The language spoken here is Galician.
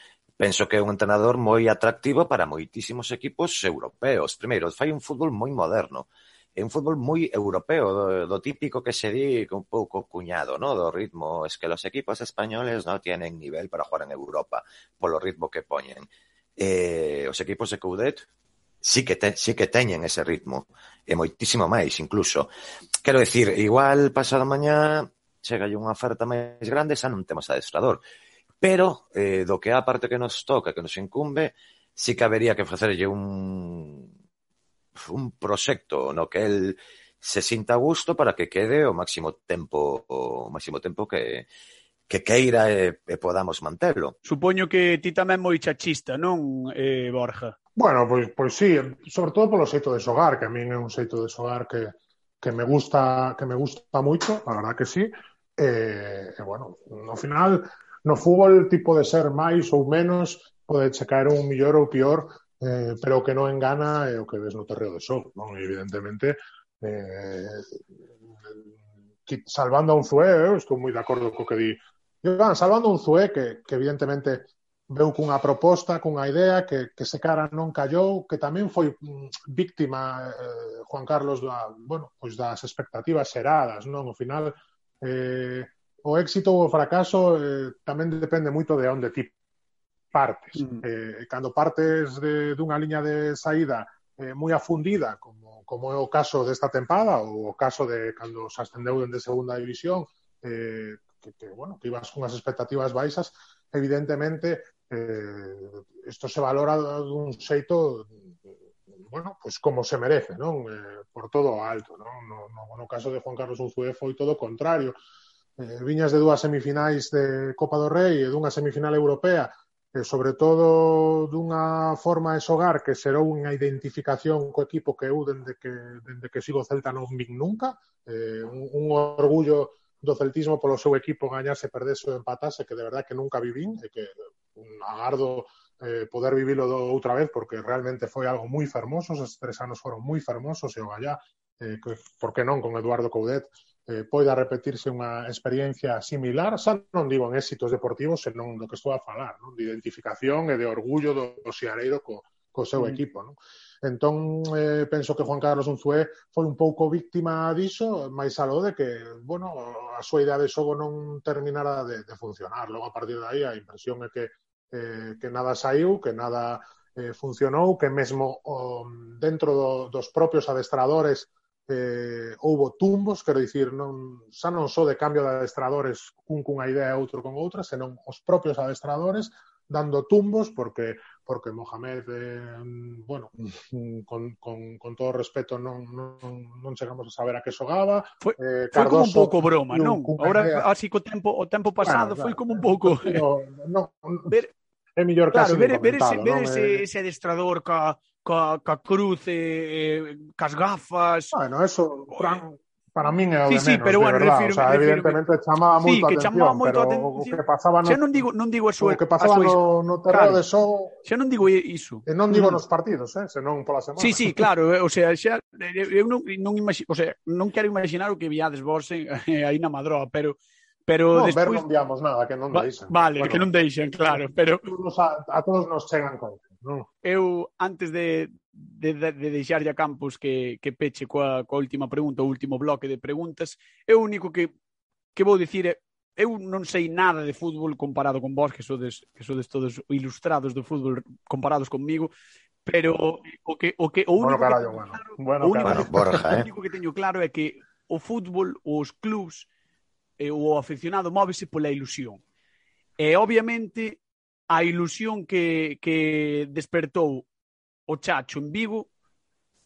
penso que é un entrenador moi atractivo para moitísimos equipos europeos. Primeiro, fai un fútbol moi moderno é un fútbol moi europeo, do, do típico que se di un pouco cuñado, ¿no? do ritmo, es que los equipos españoles no tienen nivel para jugar en Europa, polo ritmo que poñen. Eh, os equipos de Coudet sí que, te, sí que teñen ese ritmo, e moitísimo máis incluso. Quero decir, igual pasado mañá chega unha oferta máis grande, xa non temos adestrador. Pero, eh, do que é a parte que nos toca, que nos incumbe, si que habería que facerlle un un proxecto no que el se sinta a gusto para que quede o máximo tempo o máximo tempo que que queira e, e podamos mantelo. Supoño que ti tamén moi chachista, non, eh, Borja? Bueno, pois, pois sí, sobre todo polo xeito de xogar, que a min é un xeito de xogar que, que me gusta que me gusta moito, a verdad que sí. E, eh, e bueno, no final, No fútbol ti pode ser máis ou menos, pode che caer un millor ou pior, eh, pero o que non engana é o que ves no terreo de xogo, non? Evidentemente, eh, salvando a un Zue, eu estou moi de acordo co que di Iván, salvando un Zue que, que evidentemente veu cunha proposta, cunha idea que, que se cara non callou, que tamén foi mm, víctima eh, Juan Carlos da, bueno, pois das expectativas xeradas, non? Ao final eh, o éxito ou o fracaso eh, tamén depende moito de onde ti partes. Mm. Eh, cando partes de, dunha liña de saída eh, moi afundida, como, como é o caso desta tempada, ou o caso de cando se ascendeu dende segunda división, eh, que, que, bueno, que ibas cunhas expectativas baixas, evidentemente eh, isto se valora dun xeito bueno, pues como se merece, non? Eh, por todo alto, non? No, no, no caso de Juan Carlos Unzué foi todo o contrario. Eh, viñas de dúas semifinais de Copa do Rei e dunha semifinal europea, e sobre todo dunha forma de xogar que serou unha identificación co equipo que eu dende que, dende que sigo Celta non vin nunca, eh, un, un orgullo do celtismo polo seu equipo gañarse, perderse ou empatase, que de verdad que nunca vivín, e que un agardo eh, poder vivilo do, outra vez, porque realmente foi algo moi fermoso, os tres anos foron moi fermosos, e o Gallá, eh, que, por que non, con Eduardo Coudet, eh, poida repetirse unha experiencia similar, xa non digo en éxitos deportivos, senón do que estou a falar, non? de identificación e de orgullo do, do Xeareiro co, co seu mm. equipo. Non? Entón, eh, penso que Juan Carlos Unzué foi un pouco víctima diso, máis aló de que, bueno, a súa idea de xogo non terminara de, de funcionar. Logo, a partir de aí, a impresión é que, eh, que nada saiu, que nada eh, funcionou, que mesmo oh, dentro do, dos propios adestradores eh, houbo tumbos, quero dicir, non, xa non só de cambio de adestradores un cunha idea e outro con outra, senón os propios adestradores dando tumbos porque porque Mohamed eh, bueno, con, con, con todo respeto non, non, non chegamos a saber a que xogaba. Foi, eh, Cardoso, foi como un pouco broma, non? Un, Ahora idea. así co tempo, o tempo pasado bueno, foi como un pouco no, no, ver, é mellor claro, ver, ver ese, ver ese, ese adestrador ca ca, ca cruz, eh, cas gafas... Ah, bueno, eso, Fran, para min é o sí, de menos, sí, pero, de bueno, verdad. Refiro, o sea, refiro, evidentemente chamaba sí, moito atención, chamaba moito pero atención. o que pasaba no, xa non digo, non digo a súa, o que pasaba súa, no, no terreno claro, de sol... Xa non digo iso. E non digo mm. nos partidos, eh, senón pola semana. Sí, sí, claro, eh, o sea, xa, eh, eh, eu non, non, imagino, o sea, non quero imaginar o que viades vos en, aí na Madroa, pero pero no, despois... ver non viamos nada, que non deixan. Vale, bueno, que non deixan, claro, pero... A, a todos nos chegan con no. Eu, antes de, de, de deixarlle a Campos que, que peche coa, coa última pregunta, o último bloque de preguntas, eu único que, que vou dicir é eu non sei nada de fútbol comparado con vos, que sodes, que sodes todos ilustrados do fútbol comparados comigo, pero o que o que o único bueno, carallo, que bueno. Claro, bueno, o único, bueno, Borja, o único que teño claro é que o fútbol, os clubs, eh, o aficionado móvese pola ilusión. E obviamente a ilusión que, que despertou o Chacho en Vigo